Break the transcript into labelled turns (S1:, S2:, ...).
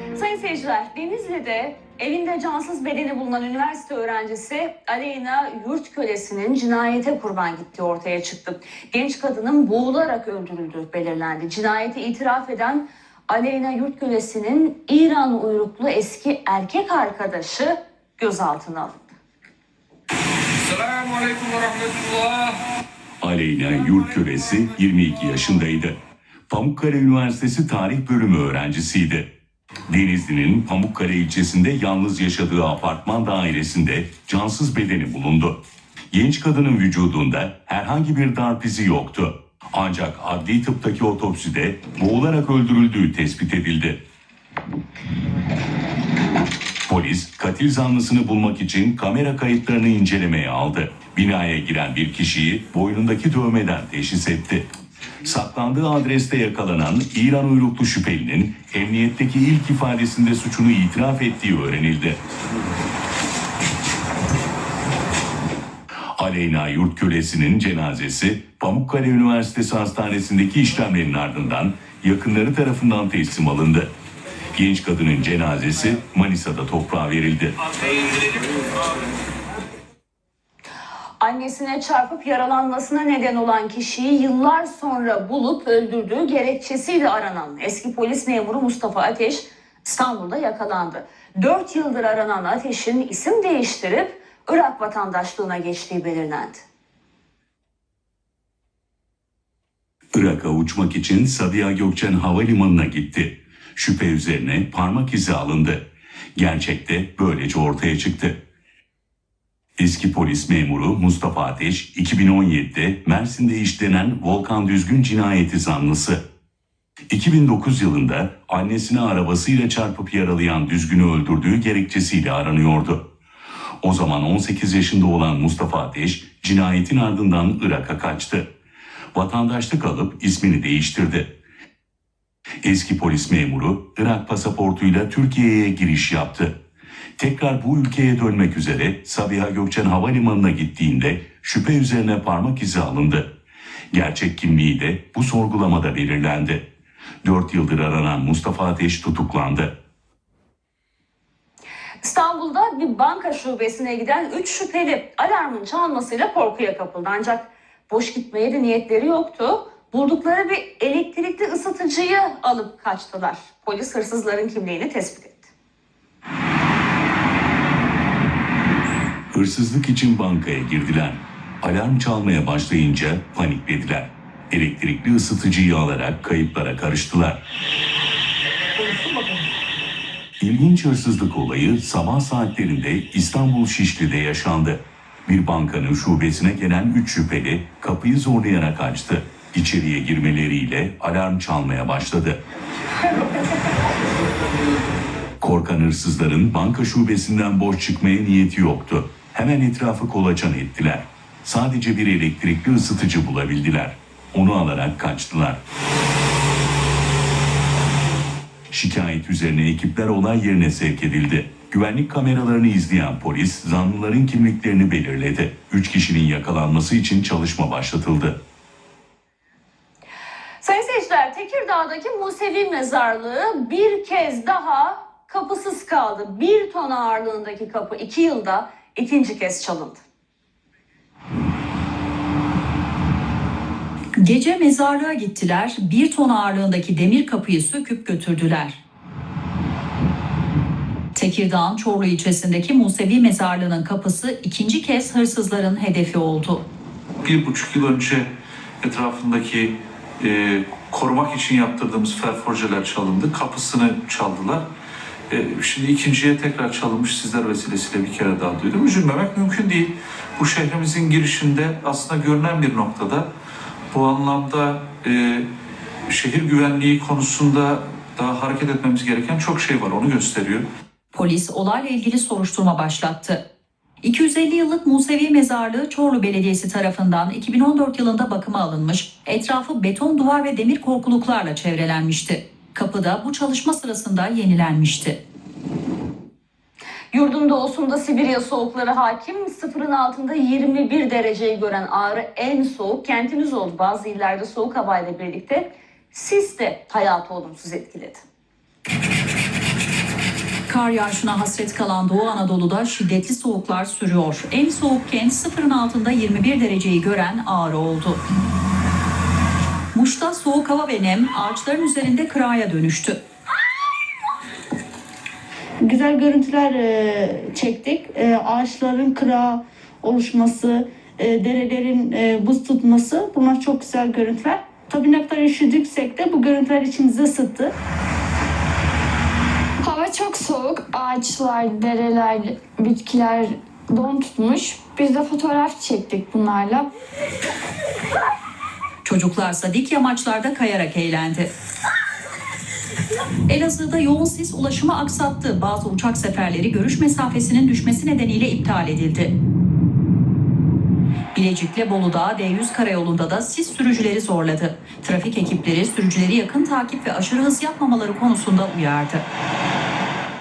S1: Sayın seyirciler, Denizli'de evinde cansız bedeni bulunan üniversite öğrencisi Aleyna Yurt Kölesi'nin cinayete kurban gittiği ortaya çıktı. Genç kadının boğularak öldürüldüğü belirlendi. Cinayeti itiraf eden Aleyna Yurt Kölesi'nin İran uyruklu eski erkek arkadaşı gözaltına alındı.
S2: Selamun Aleyküm ve Rahmetullah.
S3: Aleyna yurt kölesi 22 yaşındaydı. Pamukkale Üniversitesi Tarih Bölümü öğrencisiydi. Denizli'nin Pamukkale ilçesinde yalnız yaşadığı apartman dairesinde cansız bedeni bulundu. Genç kadının vücudunda herhangi bir darp izi yoktu. Ancak adli tıptaki otopside boğularak öldürüldüğü tespit edildi. Polis katil zanlısını bulmak için kamera kayıtlarını incelemeye aldı. Binaya giren bir kişiyi boynundaki dövmeden teşhis etti. Saklandığı adreste yakalanan İran uyruklu şüphelinin emniyetteki ilk ifadesinde suçunu itiraf ettiği öğrenildi. Aleyna Yurt Kölesi'nin cenazesi Pamukkale Üniversitesi Hastanesi'ndeki işlemlerin ardından yakınları tarafından teslim alındı. Genç kadının cenazesi Manisa'da toprağa verildi.
S1: Annesine çarpıp yaralanmasına neden olan kişiyi yıllar sonra bulup öldürdüğü gerekçesiyle aranan eski polis memuru Mustafa Ateş İstanbul'da yakalandı. 4 yıldır aranan Ateş'in isim değiştirip Irak vatandaşlığına geçtiği belirlendi.
S3: Irak'a uçmak için Sabiha Gökçen Havalimanı'na gitti. Şüphe üzerine parmak izi alındı. Gerçekte böylece ortaya çıktı. Eski polis memuru Mustafa Ateş 2017'de Mersin'de işlenen Volkan Düzgün cinayeti zanlısı. 2009 yılında annesini arabasıyla çarpıp yaralayan Düzgün'ü öldürdüğü gerekçesiyle aranıyordu. O zaman 18 yaşında olan Mustafa Ateş cinayetin ardından Irak'a kaçtı. Vatandaşlık alıp ismini değiştirdi. Eski polis memuru Irak pasaportuyla Türkiye'ye giriş yaptı. Tekrar bu ülkeye dönmek üzere Sabiha Gökçen Havalimanı'na gittiğinde şüphe üzerine parmak izi alındı. Gerçek kimliği de bu sorgulamada belirlendi. 4 yıldır aranan Mustafa Ateş tutuklandı.
S1: İstanbul'da bir banka şubesine giden 3 şüpheli alarmın çalmasıyla korkuya kapıldı. Ancak boş gitmeye de niyetleri yoktu. Buldukları bir elektrikli ısıtıcıyı alıp kaçtılar. Polis hırsızların kimliğini tespit etti.
S3: Hırsızlık için bankaya girdiler. Alarm çalmaya başlayınca paniklediler. Elektrikli ısıtıcıyı alarak kayıplara karıştılar. İlginç hırsızlık olayı sabah saatlerinde İstanbul Şişli'de yaşandı. Bir bankanın şubesine gelen 3 şüpheli kapıyı zorlayarak açtı. İçeriye girmeleriyle alarm çalmaya başladı. Korkan hırsızların banka şubesinden boş çıkmaya niyeti yoktu. Hemen etrafı kolaçan ettiler. Sadece bir elektrikli ısıtıcı bulabildiler. Onu alarak kaçtılar. Şikayet üzerine ekipler olay yerine sevk edildi. Güvenlik kameralarını izleyen polis zanlıların kimliklerini belirledi. Üç kişinin yakalanması için çalışma başlatıldı.
S1: Seyirciler, Tekirdağ'daki Musevi mezarlığı bir kez daha kapısız kaldı. Bir ton ağırlığındaki kapı iki yılda ikinci kez çalındı.
S4: Gece mezarlığa gittiler, bir ton ağırlığındaki demir kapıyı söküp götürdüler. Tekirdağ'ın Çorlu ilçesindeki Musevi mezarlığının kapısı ikinci kez hırsızların hedefi oldu.
S5: bir buçuk yıl önce etrafındaki e, korumak için yaptırdığımız ferforjeler çalındı. Kapısını çaldılar. E, şimdi ikinciye tekrar çalınmış sizler vesilesiyle bir kere daha duydum. Üzülmemek mümkün değil. Bu şehrimizin girişinde aslında görünen bir noktada bu anlamda e, şehir güvenliği konusunda daha hareket etmemiz gereken çok şey var. Onu gösteriyor.
S4: Polis olayla ilgili soruşturma başlattı. 250 yıllık Musevi mezarlığı Çorlu Belediyesi tarafından 2014 yılında bakıma alınmış, etrafı beton duvar ve demir korkuluklarla çevrelenmişti. Kapı da bu çalışma sırasında yenilenmişti.
S1: Yurdun doğusunda Sibirya soğukları hakim. Sıfırın altında 21 dereceyi gören Ağrı en soğuk kentimiz oldu. Bazı illerde soğuk havayla birlikte sis de hayatı olumsuz etkiledi.
S4: Kar yağışına hasret kalan Doğu Anadolu'da şiddetli soğuklar sürüyor. En soğuk kent sıfırın altında 21 dereceyi gören Ağrı oldu. Muş'ta soğuk hava ve nem ağaçların üzerinde kıraya dönüştü.
S6: güzel görüntüler e, çektik. E, ağaçların kıra oluşması, e, derelerin buz tutması bunlar çok güzel görüntüler. Tabii ne kadar üşüdüksek de bu görüntüler içimizi ısıttı.
S7: Çok soğuk. Ağaçlar, dereler, bitkiler don tutmuş. Biz de fotoğraf çektik bunlarla.
S4: Çocuklarsa dik yamaçlarda kayarak eğlendi. Elazığ'da yoğun sis ulaşımı aksattı. Bazı uçak seferleri görüş mesafesinin düşmesi nedeniyle iptal edildi. Bilecik'le Bolu'da D100 karayolunda da sis sürücüleri zorladı. Trafik ekipleri sürücüleri yakın takip ve aşırı hız yapmamaları konusunda uyardı.